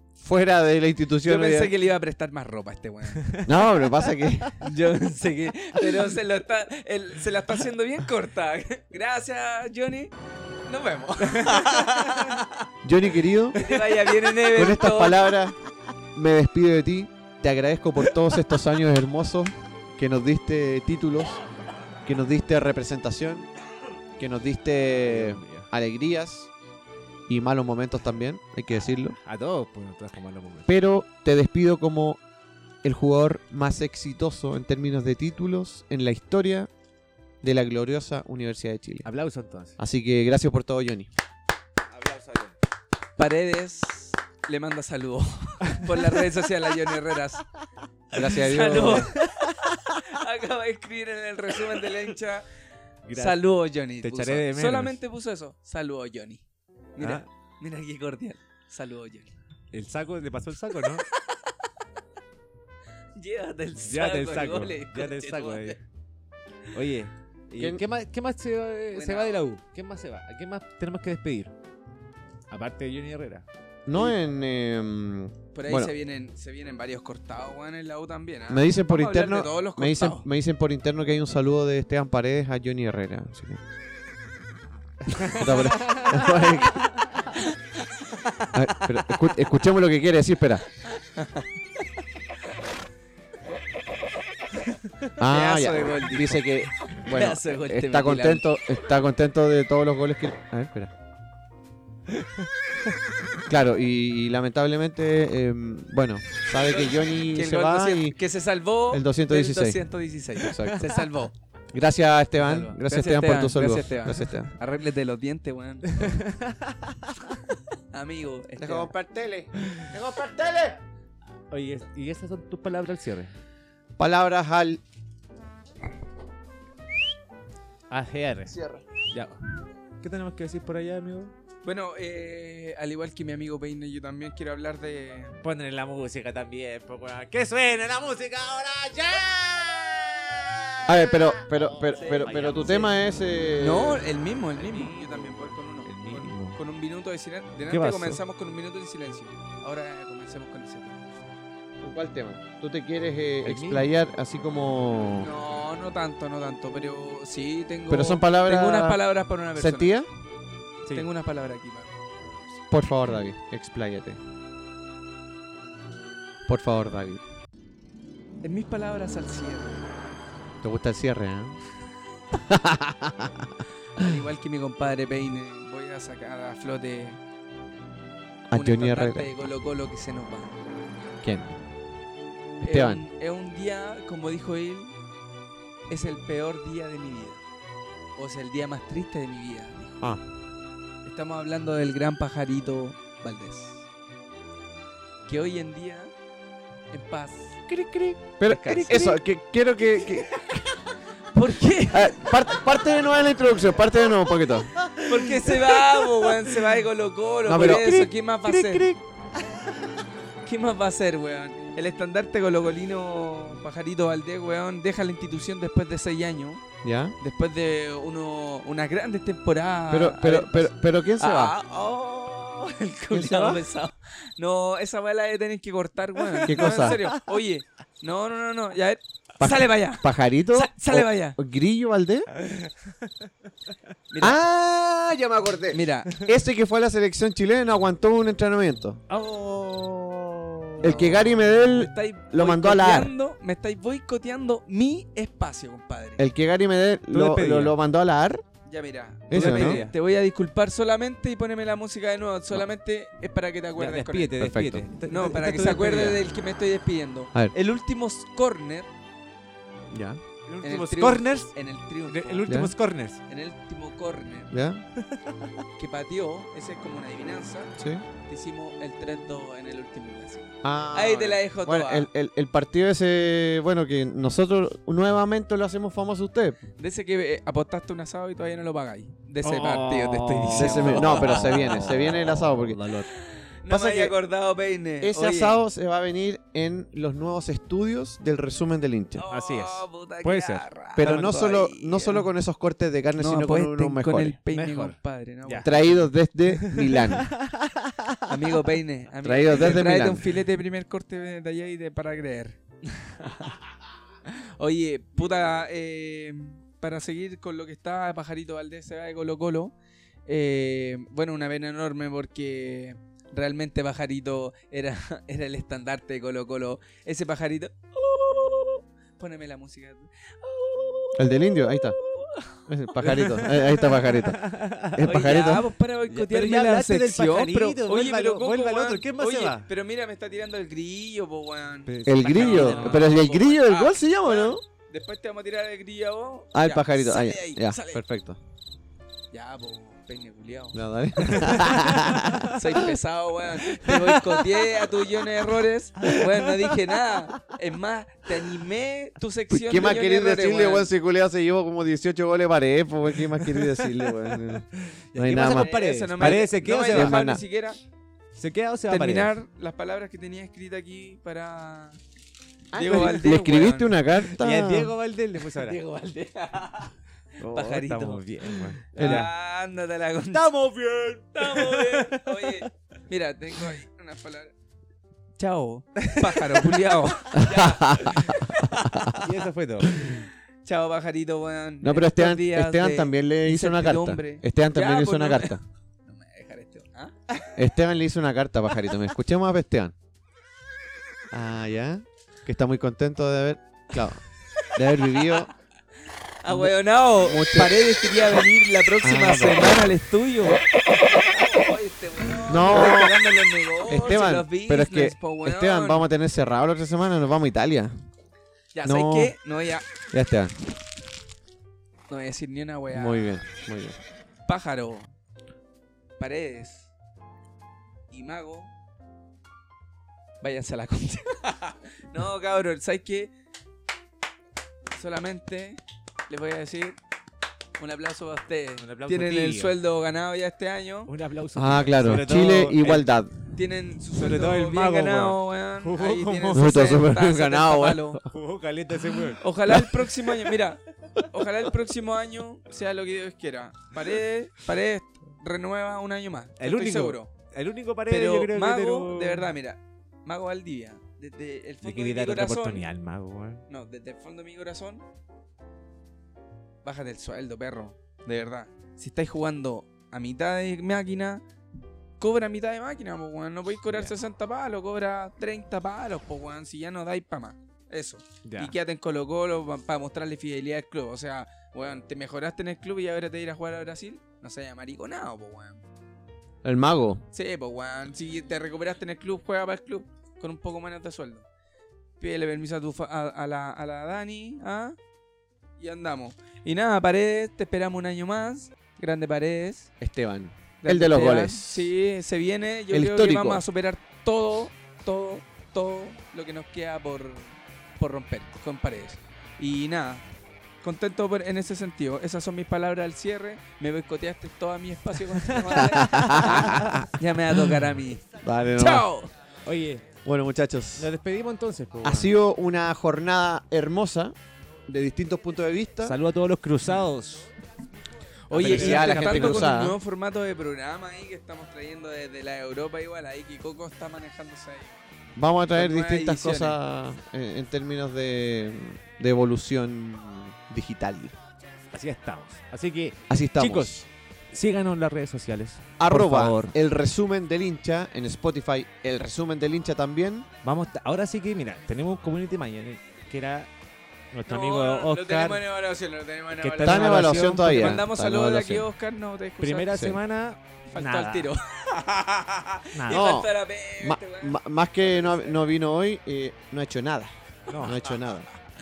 fuera de la institución. Yo pensé obviamente. que le iba a prestar más ropa a este weón. No, pero pasa que. Yo pensé que. Pero se, lo está, él- se la está haciendo bien corta. Gracias, Johnny. Nos vemos. Johnny querido, Que te vaya bien en Everton. con estas palabras me despido de ti. Te agradezco por todos estos años hermosos que nos diste títulos, que nos diste representación, que nos diste alegrías y malos momentos también, hay que decirlo. A todos, pues nos trajo malos momentos. pero te despido como el jugador más exitoso en términos de títulos en la historia de la gloriosa Universidad de Chile. Aplauso entonces. Así que gracias por todo, Johnny. Paredes le manda saludos por las redes sociales a Johnny Herreras. Gracias a Dios. Saludos. Acaba de escribir en el resumen del hincha. Gra- Saludos, Johnny. Te puso. echaré de menos. Solamente puso eso. Saludos, Johnny. Mira, Ah, mira qué cordial. Saludos, Johnny. El saco, le pasó el saco, ¿no? Llévate el saco. ya te saco. gole, Ya te saco. conchetumare. eh. Oye, ¿y ¿Quién- ¿qué más, qué más se, va- eh, se Buena. va de la U? ¿Qué más se va? ¿A qué más tenemos que despedir? Aparte de Johnny Herrera. No en. eh, Por ahí Bueno. se, vienen, se vienen varios cortados, weón, en la U también. ¿ah? me dicen por Vamos a hablar interno. de todos los Me dicen, cortados. me dicen por interno que hay un saludo de Esteban Paredes a Johnny Herrera. así que- Puta, pero- A ver, pero escu- escuchemos lo que quiere decir, espera. Ah, Pedazo Ah, ya. de gol, dijo. Dice que bueno, Pedazo de gol te está metí, Laura. contento, está contento de todos los goles que. A ver, espera. Claro, y, y lamentablemente, eh, bueno, sabe que Johnny Que, el se gol va 200 y que se salvó. el del 216. 216. Exacto. Se salvó. Gracias, Esteban. Salva. Gracias, Gracias, Esteban, por tu Esteban. saludo. Gracias, Esteban. Gracias, Esteban. Arréglete los dientes, weón. Amigo. este- Oye, y esas son tus palabras al cierre. Palabras al AGR. Ya. ¿Qué tenemos que decir por allá, amigo? Bueno, eh, al igual que mi amigo Peine, yo también quiero hablar de. Ponen la música también, ¡Que suene la música ahora ya! A ver, pero, Oh, pero, pero, pero, pero tu tema es. eh, No, el mismo, el mismo. Yo también voy con uno. El Con- mismo. Con, un minuto de silencio. ¿Qué Delante pasó? comenzamos con un minuto de silencio. Ahora comencemos con ese tema. ¿Cuál tema? ¿Tú te quieres eh, El explayar así como.? No, no tanto, no tanto. Pero sí, tengo. Pero son palabras. Tengo unas palabras para una persona. ¿Sentidas? Tengo unas palabras aquí para. Por favor, David, expláyate. Por favor, David. En mis palabras al cierre. ¿Te gusta el cierre, eh? Al igual que mi compadre Peine, voy a sacar a flote A un Johnny estandarte Herrera. de Colo Colo que se nos va. ¿Quién? Esteban. Es un, es un día, como dijo él, es el peor día de mi vida. O es el día más triste de mi vida. dijo. Ah. Estamos hablando del gran pajarito Valdés. Que hoy en día, en paz. Pero, Descansa. eso, que quiero que. que- ¿Por qué? a ver, parte, parte de nuevo en la introducción, parte de nuevo un poquito. Porque se va, po, weón, se va de Colo Colo. No, por pero- eso, ¿qué más va a hacer? ¿Qué más va a hacer, weón? El estandarte colocolino Pajarito Valdés, weón, deja la institución después de seis años. ¿Ya? Después de uno, unas grandes temporadas. Pero, pero, haber pero, pero, ¿quién se va? Ah, oh, el se culiao va? pesado. No, esa bala de tener que cortar, weón. ¿Qué No, cosa? En serio. Oye, no, no, no, no. Ya ver, Paja- Oh. ¡Sale para allá! ¿Pajarito? Sa- ¡Sale o- para allá! o ¿Grillo Valdés? Mira. ¡Ah! Ya me acordé. Mira, Este que fue a la selección chilena aguantó un entrenamiento. Oh. El que Gary Medel. estáis lo mandó a la AR. boicoteando- Me estáis boicoteando mi espacio, compadre. El que Gary Medel lo, despedida. lo- lo mandó a la AR. Ya mira, Eso, te- ¿no? te voy a disculpar solamente y poneme la música de nuevo. Solamente es para que te Ya, acuerdes. con él. despídete, Perfecto. despídete. No, para que tú se acuerde despedida. del que me estoy despidiendo. A ver. El último corner Ya. El en el último triunfo- corners. en el de- triunfo. El último corners. En el último corner ¿Ya? que pateó, ese es como una adivinanza. Sí. Te hicimos el 3-2 en el último clásico. Ah, Ahí te la dejo Bueno, toda. el, el- el partido ese, bueno, que nosotros nuevamente lo hacemos famoso a usted. De ese que eh, apostaste un asado y todavía no lo pagáis. De ese Oh. partido te estoy De ese diciendo. me- no, pero se viene, se viene el asado porque Dolor. No pasa me había que acordado, Peine. ese Oye. asado se va a venir en los nuevos estudios del resumen del hincha. Oh, Así es. puta, Puede qué ser. garra. Pero no solo, Todavía. no solo con esos cortes de carne, No, sino con apuesten unos mejores. el peine, Mejor. compadre. ¿no? Ya. Traídos desde Milán. Amigo peine. Amigo, Traído peine, desde tráete Milán. un filete de primer corte de de allá y de para creer. Oye, puta, eh, para seguir con lo que está Pajarito Valdés, se va de Colo Colo. eh, bueno, una pena enorme porque realmente Pajarito era, era el estandarte de Colo Colo. Ese pajarito... ¡Oh! Póneme la música. ¡Oh! El del indio, ahí está. Es el pajarito, eh, ahí está pajarito. El Oye, pajarito. ya, pues, para boicotearme ya la hablaste del sección. pajarito, pero- vuelva oye, al- pero Coco, vuelva al weón, otro, ¿quién más se oye, va? Pero mira, me está tirando el grillo, po, weón. El no, grillo. Pero el, no, el grillo del gol se llama, ¿no? Después te vamos a tirar el grillo a vos. Ah, el Ah, Ya, pajarito. sale ahí, de ahí, ya, sale. perfecto. Ya, po, peine culiao. Ya, dale. Soy pesado, weón. Te boicoteé a tus guiones de errores. Weón, no dije nada. Es más, te animé tu sección. ¿Qué de más guiones querés de errores, decirle, weón? weón? Si culiao se llevó como 18 goles para Epo, weón. ¿Qué más querés decirle, weón? No hay ¿Qué nada pasa más. con Paredes? Eso no me- Paredes se queda No o me se dejaron va. llama- ni Maná. siquiera ¿Se queda o se va Paredes? terminar las palabras que tenía escrita aquí para Diego Valdés. Ah, ¿Le escribiste weón. una carta? Y a Diego Valdés le puse ahora. Diego Valdés. Oh, Pajarito. Estamos bien, weón. Ah, Ándate la concha. Estamos bien. Estamos bien. Oye, mira, tengo ahí unas palabras. Chao, pájaro culiao. Y eso fue todo. Chao, pajarito, weón. No, pero Estos Esteban, días Esteban de- también le hizo una carta. incertidumbre. Esteban Ya, también le hizo pues, una no- carta. No me voy a dejar este. ¿Ah? Esteban le hizo una carta, pajarito. Me escuchemos a Esteban. Ah, ya. Que está muy contento de haber. Claro. De haber vivido. Ah, weonao. Mucho- Paredes quería venir la próxima Ah, semana al estudio. Ay, este weón, No. está cagando los negocios, Oh, los Esteban, business, pero es que. po, weón. Esteban, vamos a tener cerrado la otra semana. Nos vamos a Italia. Ya, no. ¿sabes qué? No voy, a, no Ya, Esteban. voy a decir ni una weá. Muy bien, muy bien. Pájaro, Paredes y Mago, váyanse a la concha. no, cabrón, ¿sabes qué? Solamente les voy a decir un aplauso para ustedes. Un aplauso, Tienen el tío. sueldo ganado ya este año. Un aplauso. Ah, claro. Sobre todo Chile, el- igualdad. Tienen su Sobre sueldo todo el bien mago, ganado, weón. Jugó Ahí como- tienen Puta, 60, súper bien 70 ganado, weón. palos. Jugó caleta Oh, ese weón. Ojalá el próximo año, mira, ojalá el próximo año sea lo que Dios quiera. Paredes, Paredes renueva un año más. El estoy único. seguro. El único Paredes yo creo Pero que Mago, tuvo- de verdad, mira, Mago Valdivia, desde el Le fondo de quería mi dar otra corazón. oportunidad al mago, weón. No, desde el fondo de mi corazón. Bájate el sueldo, perro. De verdad. Si estáis jugando a mitad de máquina, cobra mitad de máquina, po, weón. No podéis cobrar Ya. 60 palos, cobra 30 palos, po, weón. Si ya no dais pa' más. Eso. Ya. Y quédate en Colo Colo para mostrarle fidelidad al club. O sea, weón, te mejoraste en el club y ahora te irás a jugar a Brasil. No seas mariconado, po, weón. El mago. Sí, pues, weón. Si te recuperaste en el club, juega para el club con un poco menos de sueldo. Pídele permiso a, tu fa- a, a la, a la Dani, ¿ah? Y andamos. Y nada, Paredes, te esperamos un año más. Grande Paredes. Esteban. grande El de los Esteban. goles. Sí, se viene. Yo El creo que histórico. vamos a superar todo, todo, todo lo que nos queda por, por romper con Paredes. Y nada. Contento por- en ese sentido. Esas son mis palabras al cierre. Me boicoteaste todo mi espacio con esta madre. ya me va a tocar a mí. Vale, nomás. ¡Chao! Oye, Bueno, muchachos. nos despedimos entonces, po, Ha weón. sido una jornada hermosa de distintos puntos de vista. Saludo a todos los cruzados. Oye, y Felicidades a la gente tanto con cruzada. el nuevo formato de programa ahí que estamos trayendo desde la Europa igual, ahí que Coco está manejándose ahí. Vamos a traer Con nuevas distintas ediciones. cosas en, en términos de, de evolución digital. Así estamos. Así que Así estamos. Chicos, síganos en las redes sociales. arroba favor. el resumen del hincha en Spotify, el resumen del hincha también. Vamos, ta- ahora sí que, mira, tenemos un community manager que era nuestro Lo amigo tenemos en Oscar. evaluación, lo tenemos en que está evaluación. en Está en evaluación evaluación, Te todavía. mandamos está en saludos de aquí, evaluación. Oscar. No te excusaste. Primera Sí. semana. Faltó nada, al tiro. nada. Y No. falta la pega, Ma- este weón. ma- más que no, no vino hoy, eh, no ha hecho nada. No, No ha hecho nada.